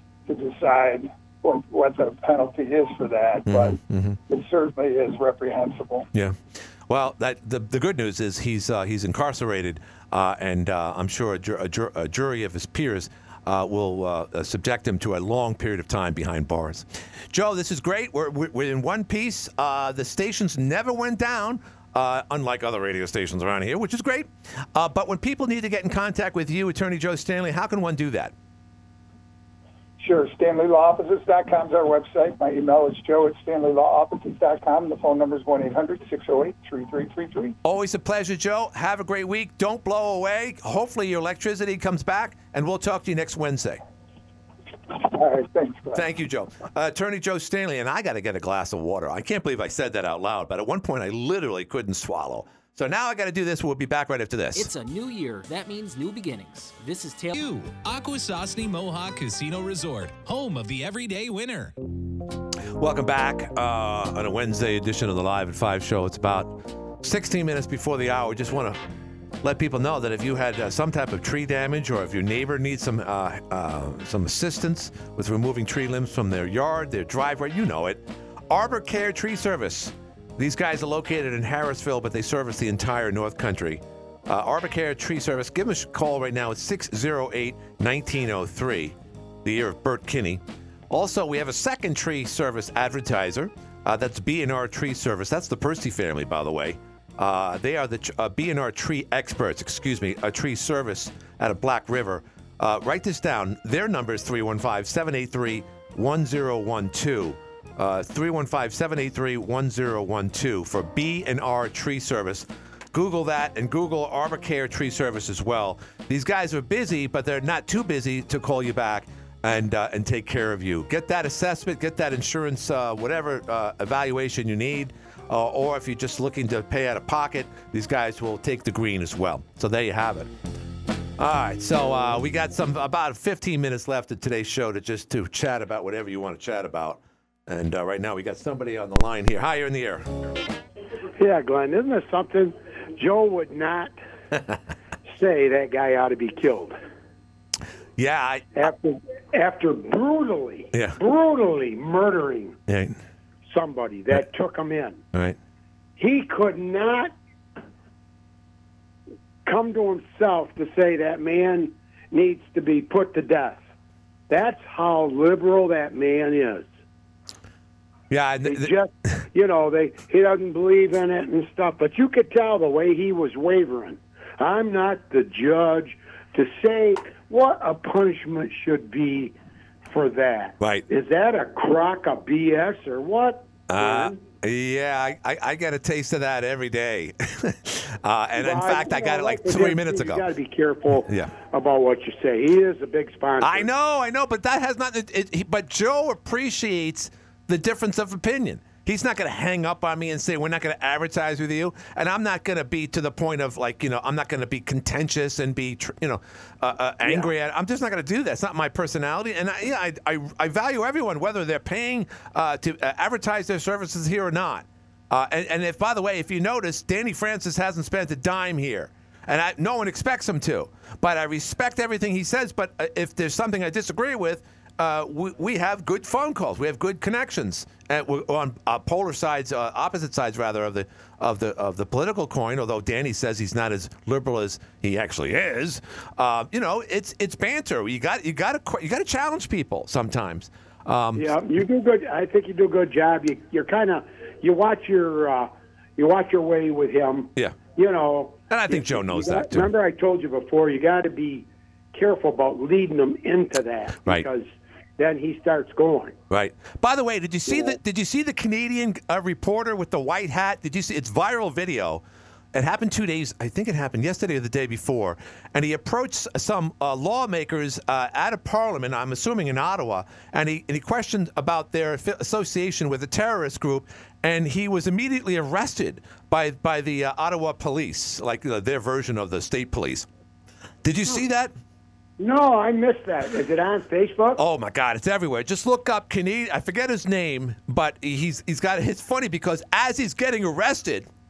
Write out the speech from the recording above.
to decide what, what the penalty is for that. But Mhm. it certainly is reprehensible. Yeah. Well, that the, the good news is he's uh, he's incarcerated, uh, and uh, I'm sure a, jur- a, jur- a jury of his peers uh, will uh, uh, subject him to a long period of time behind bars. Joe, this is great. We're, we're we're in one piece. Uh, the stations never went down. Uh, unlike other radio stations around here, which is great. Uh, but when people need to get in contact with you, Attorney Joe Stanley, how can one do that? Sure, StanleyLawOffices.com is our website. My email is joe at StanleyLawOffices.com. The phone number is 1 800 608 3333. Always a pleasure, Joe. Have a great week. Don't blow away. Hopefully, your electricity comes back, and we'll talk to you next Wednesday. All right, thanks. Glenn. Thank you, Joe. Uh, Attorney Joe Stanley, and I got to get a glass of water. I can't believe I said that out loud, but at one point I literally couldn't swallow. So now I got to do this. We'll be back right after this. It's a new year. That means new beginnings. This is Taylor. You, Akwesasne Mohawk Casino Resort, home of the everyday winner. Welcome back uh, on a Wednesday edition of the Live at 5 show. It's about 16 minutes before the hour. Just want to let people know that if you had uh, some type of tree damage or if your neighbor needs some uh, uh, some assistance with removing tree limbs from their yard, their driveway, you know it. Arbor Care Tree Service. These guys are located in Harrisville, but they service the entire North Country. Uh, Arbor Care Tree Service. Give them a call right now. It's 608 1903, the year of Bert Kinney. Also, we have a second tree service advertiser. Uh, that's B&R Tree Service. That's the Percy family, by the way. Uh, they are the uh, B&R tree experts, excuse me, a tree service out of Black River. Uh, write this down. Their number is 315 783 1012. 315 783 1012 for B&R Tree Service. Google that and Google Arbor Care Tree Service as well. These guys are busy, but they're not too busy to call you back and uh, and take care of you. Get that assessment, get that insurance, uh, whatever uh, evaluation you need, uh, or if you're just looking to pay out of pocket, these guys will take the green as well. So there you have it. All right, so uh, we got some about 15 minutes left of today's show to just to chat about whatever you want to chat about. And uh, right now we got somebody on the line here. Hi, you're in the air. Yeah, Glenn, isn't this something? Joe would not say that guy ought to be killed. Yeah, I, after after brutally, Yeah. brutally murdering Yeah. somebody that took him in. Right. He could not come to himself to say that man needs to be put to death. That's how liberal that man is. Yeah, they just, you know, they he doesn't believe in it and stuff. But you could tell the way he was wavering. I'm not the judge to say what a punishment should be for that. Right. Is that a crock of BS or what? Uh, yeah, I, I, I get a taste of that every day. uh, and in fact, I you got know, it like three minutes You ago. got to be careful Yeah. about what you say. He is a big sponsor. I know, I know, but that has not. It, it, he, but Joe appreciates the difference of opinion. He's not going to hang up on me and say we're not going to advertise with you, and I'm not going to be to the point of like you know I'm not going to be contentious and be tr- you know uh, uh, angry at. I'm just not going to do that. It's not my personality, and I, yeah, I, I, I value everyone whether they're paying uh, to uh, advertise their services here or not. Uh, and, and if by the way, if you notice, Danny Francis hasn't spent a dime here. And I, no one expects him to. But I respect everything he says. But uh, if there's something I disagree with, uh, we, we have good phone calls. We have good connections. And we're on uh, polar sides, uh, opposite sides rather of the of the of the political coin. Although Danny says he's not as liberal as he actually is. Uh, you know, it's it's banter. You got you got to you got to challenge people sometimes. Um, Yeah, you do good. I think you do a good job. You, you're kind of you watch your uh, you watch your way with him. Yeah. You know. And I think you- Joe knows got- that, too. Remember, I told you before. You got to be careful about leading them into that Right. because then he starts going. Right. By the way, did you see the Did you see the Canadian uh, reporter with the white hat? Did you see? It's viral video. It happened two days. I think it happened yesterday or the day before. And he approached some uh, lawmakers uh, out of Parliament. I'm assuming in Ottawa, and he and he questioned about their association with a terrorist group. And he was immediately arrested by by the uh, Ottawa police, like uh, their version of the state police. Did you see that? No, I missed that. Is it on Facebook? Oh my God, it's everywhere. Just look up Canadian. I forget his name, but he's he's got. It's funny because as he's getting arrested,